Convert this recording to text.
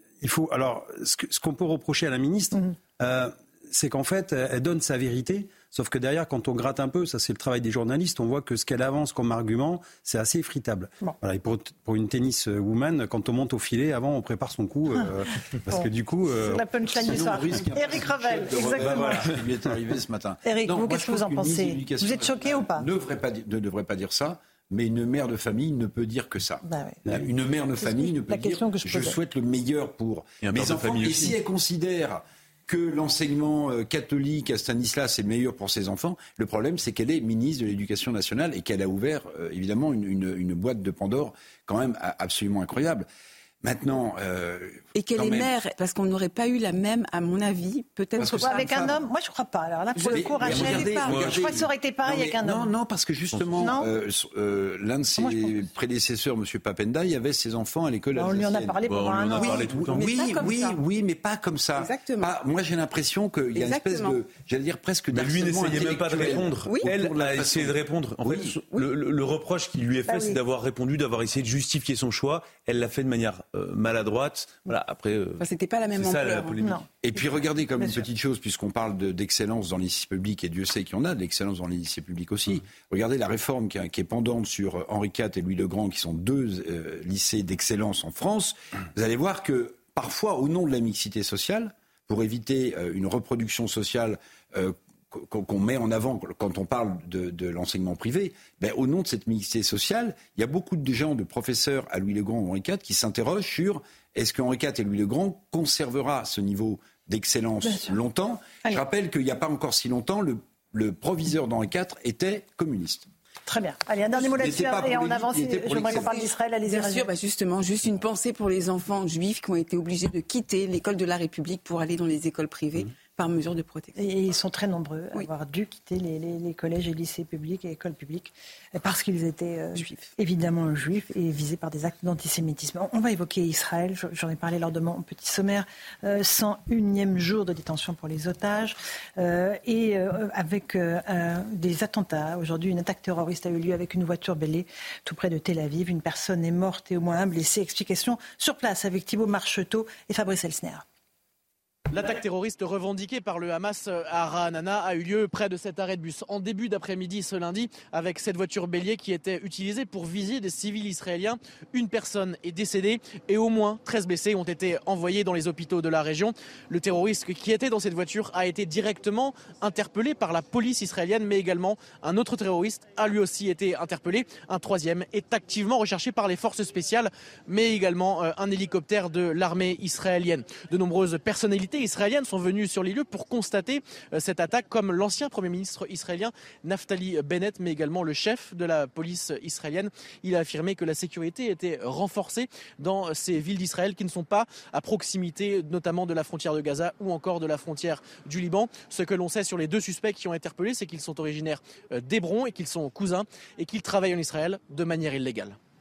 il faut. Alors, ce qu'on peut reprocher à la ministre, euh, c'est qu'en fait, elle donne sa vérité. Sauf que derrière, quand on gratte un peu, ça c'est le travail des journalistes, on voit que ce qu'elle avance comme argument, c'est assez effritable. Voilà, et pour, pour une tennis woman, quand on monte au filet, avant on prépare son coup, euh, parce Bon. que du coup... euh, la punchline du soir. on risque un Eric Revel, de exactement. Rebelle, voilà, qui lui est arrivé ce matin. Eric, Non, vous, qu'est-ce je que vous en pensez Vous êtes choqué ou pas ne devrait pas, ne devrait pas dire ça, mais une mère de famille ne peut dire que ça. Bah ouais. Une mère de famille ne peut la dire question que je posais. souhaite le meilleur pour mes enfants. Et si elle considère que l'enseignement euh, catholique à Stanislas est meilleur pour ses enfants, le problème c'est qu'elle est ministre de l'Éducation nationale et qu'elle a ouvert euh, évidemment une, une- boîte de Pandore quand même absolument incroyable. Maintenant, euh, Et qu'elle est même- mère, parce qu'on n'aurait pas eu la même, à mon avis, peut-être Avec un homme, moi je crois pas. Alors là, pour le coup, Rachel, regardez, je regardez. crois que ça aurait été pareil Non, avec un homme. Non, non, parce que justement, euh, euh, l'un de ses prédécesseurs, M. Papenda, il avait ses enfants à l'école Bah, on lui en a parlé pendant un an. Oui, Mais oui, pas comme oui, ça. oui, mais pas comme ça. Pas- moi, j'ai l'impression qu'il y a une espèce Exactement. de, j'allais dire presque Mais lui n'essayait même pas de répondre. Elle a essayé de répondre. En Oui. fait, le, reproche qui lui est fait, Bah c'est oui. d'avoir répondu, d'avoir essayé de justifier son choix. Elle l'a fait de manière maladroite. Voilà. Après, euh, Enfin, c'était pas la même ça ampleur, la hein. polémique. Non. Et puis regardez comme Bien une sûr. petite chose, puisqu'on parle de- d'excellence dans les lycées publics, et Dieu sait qu'il y en a de l'excellence dans les lycées publics aussi. Regardez la réforme qui, est- qui est pendante sur euh, Henri IV et Louis le Grand, qui sont deux euh, lycées d'excellence en France. Vous allez voir que parfois, au nom de la mixité sociale, pour éviter euh, une reproduction sociale euh, qu'on met en avant quand on parle de, de l'enseignement privé, ben, au nom de cette mixité sociale, il y a beaucoup de gens, de professeurs à Louis le Grand ou Henri IV, qui s'interrogent sur est-ce que Henri IV et Louis le Grand conservera ce niveau d'excellence longtemps Je rappelle qu'il n'y a pas encore si longtemps, le, le proviseur d'Henri IV était communiste. Très bien. Allez, un dernier mot Il là-dessus n'était pas et pour on avance. J'aimerais qu'on parle d'Israël. Allez-y, Bien sûr, bah justement, juste une pensée pour les enfants juifs qui ont été obligés de quitter l'école de la République pour aller dans les écoles privées par mesure de protection. Et ils sont très nombreux à avoir dû quitter les, les- les collèges et lycées publics et écoles publiques euh, parce qu'ils étaient euh, évidemment juifs et visés par des actes d'antisémitisme. On- On va évoquer Israël, Je- j'en ai parlé lors de mon petit sommaire, euh, 101e jour de détention pour les otages euh, et euh, avec euh, des attentats. Aujourd'hui, une attaque terroriste a eu lieu avec une voiture bêlée tout près de Tel Aviv. Une personne est morte et au moins un blessé. Explication sur place avec Thibault Marcheteau et Fabrice Elsner. L'attaque terroriste revendiquée par le Hamas à Ra'anana a eu lieu près de cet arrêt de bus en début d'après-midi ce lundi avec cette voiture bélier qui était utilisée pour viser des civils israéliens. Une personne est décédée et au moins 13 blessés ont été envoyés dans les hôpitaux de la région. Le terroriste qui était dans cette voiture a été directement interpellé par la police israélienne mais également un autre terroriste a lui aussi été interpellé. Un troisième est activement recherché par les forces spéciales mais également euh, un hélicoptère de l'armée israélienne. De nombreuses personnalités israéliennes sont venues sur les lieux pour constater euh, cette attaque, comme l'ancien Premier ministre israélien Naftali Bennett, mais également le chef de la police israélienne. Il a affirmé que la sécurité était renforcée dans ces villes d'Israël qui ne sont pas à proximité, notamment de la frontière de Gaza ou encore de la frontière du Liban. Ce que l'on sait sur les deux suspects qui ont interpellé, c'est qu'ils sont originaires euh, d'Hébron et qu'ils sont cousins et qu'ils travaillent en Israël de manière illégale.